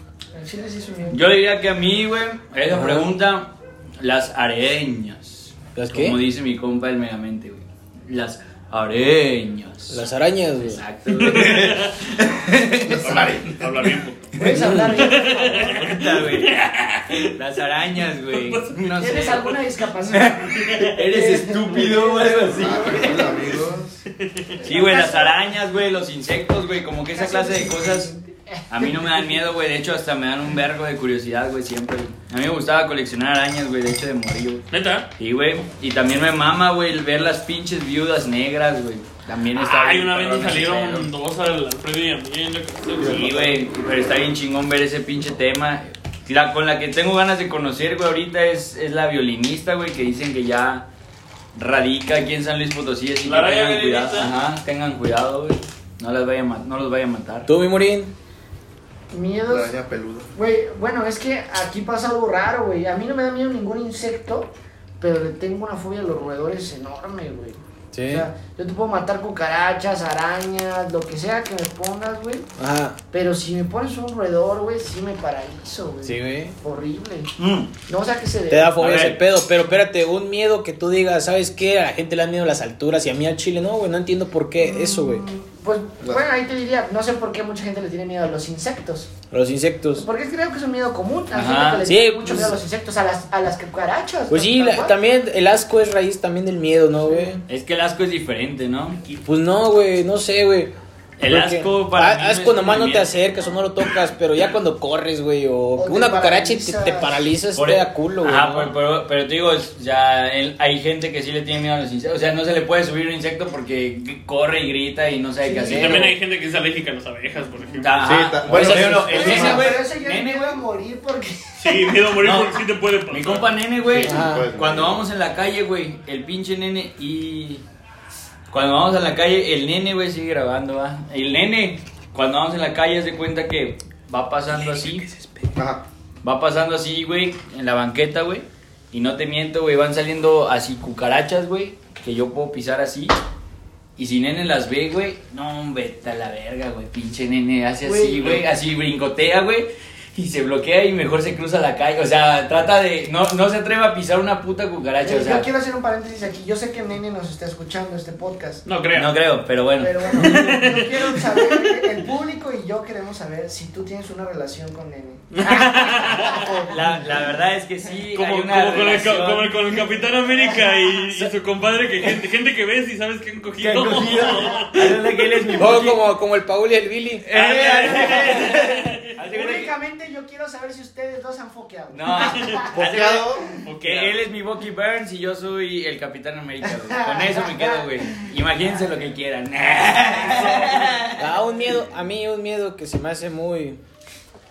En Chile sí es un miedo. Yo le diría que a mí, güey, esa pregunta, las areñas. ¿Las qué? Como dice mi compa del Megamente, güey. Las areñas. Las arañas, güey. Exacto, güey. Habla, habla bien. ¿Puedes hablar bien? Puta, güey. Las arañas, güey. No sé. ¿Tienes alguna discapacidad? Eres estúpido o algo así. Ah. Sí, güey, las arañas, güey, los insectos, güey, como que esa clase de cosas a mí no me dan miedo, güey, de hecho hasta me dan un vergo de curiosidad, güey, siempre. A mí me gustaba coleccionar arañas, güey, de hecho de morir, güey. Neta. Sí, güey, y también me mama, güey, el ver las pinches viudas negras, güey. También está Ay, bien una vez salieron dos al Alfredo y a mí. yo creo que- Sí, güey, pero está bien chingón ver ese pinche tema. La con la que tengo ganas de conocer, güey, ahorita es, es la violinista, güey, que dicen que ya radica aquí en San Luis Potosí, así La que raya tengan cuidado. violinista. Ajá, tengan cuidado, güey. No, las vaya no los vaya a matar. ¿Tú, mi Morín? Miedos. araña peluda. Güey, bueno, es que aquí pasa algo raro, güey. A mí no me da miedo ningún insecto, pero le tengo una fobia a los roedores enorme, güey. Sí. O sea, yo te puedo matar cucarachas, arañas, lo que sea que me pongas, güey. Ajá. Pero si me pones un roedor, güey, sí me paralizo, güey. Sí, güey. Horrible. Mm. No, o sea que se Te da A fobia ver. ese pedo, pero espérate, un miedo que tú digas, ¿sabes qué? A la gente le da miedo las alturas y a mí al chile no, güey, no entiendo por qué eso, güey. Mm, Pues, Bueno. bueno, ahí te diría, no sé por qué mucha gente le tiene miedo a los insectos. Los insectos. Porque creo que es un miedo común. Hay Ajá, gente que le sí, tiene mucho pues- miedo a los insectos, a las, a las cucarachas. Pues sí, la- también el asco es raíz también del miedo, ¿no, güey? Es que el asco es diferente, ¿no? Pues no, güey, no sé, güey. El Porque- asco para a- mí asco es nomás no te acercas o no lo tocas, pero ya cuando corres, güey, o, una cucaracha y te, paralizas. te paralizas, Por te e- da culo, güey. Ajá, ¿no? pero, pero, pero te digo, ya el- hay gente que sí le tiene miedo a los insectos. O sea, no se le puede subir un insecto porque corre y grita y no sabe Sí, qué Y hacer. también o- hay gente que es alérgica a las abejas, por ejemplo. Ajá. Sí, Por bueno, el nene, güey. Pero ese ya Nene, me iba a morir porque... Sí, miedo a morir No. porque sí te puede pasar. Mi compa nene, güey. Cuando vamos en la calle, güey, el pinche nene y. Cuando vamos a la calle, el nene, güey, sigue grabando, va. El nene, cuando vamos en la calle, se cuenta que va pasando así. Ajá. Va pasando así, güey, en la banqueta, güey. Y no te miento, güey, van saliendo así cucarachas, güey, que yo puedo pisar así. Y si nene las ve, güey, no, vete a la verga, güey, pinche nene, hace así, güey, así brincotea, güey. Y se bloquea y mejor se cruza la calle. O sea, trata de. No, no se atreve a pisar una puta cucaracha. O Yo sea, quiero hacer un paréntesis aquí. Yo sé que Nene nos está escuchando este podcast. No creo. no creo, pero bueno. Pero bueno, yo quiero saber, el público y yo queremos saber si tú tienes una relación con Nene. La, la verdad es que sí, Como, hay una como con, el, como con el Capitán América y, y su compadre, que gente, gente que ves y sabes que han que cogido. han cogido. Haz de que él es mi O como, como el Paul y el Billy. Únicamente yo quiero saber si ustedes dos han foqueado. No, Foqueado. que él es mi Bucky Burns y yo soy el Capitán América, güey. Con eso me quedo, güey. Imagínense lo que quieran. Ah, un miedo, a mí un miedo que se me hace muy,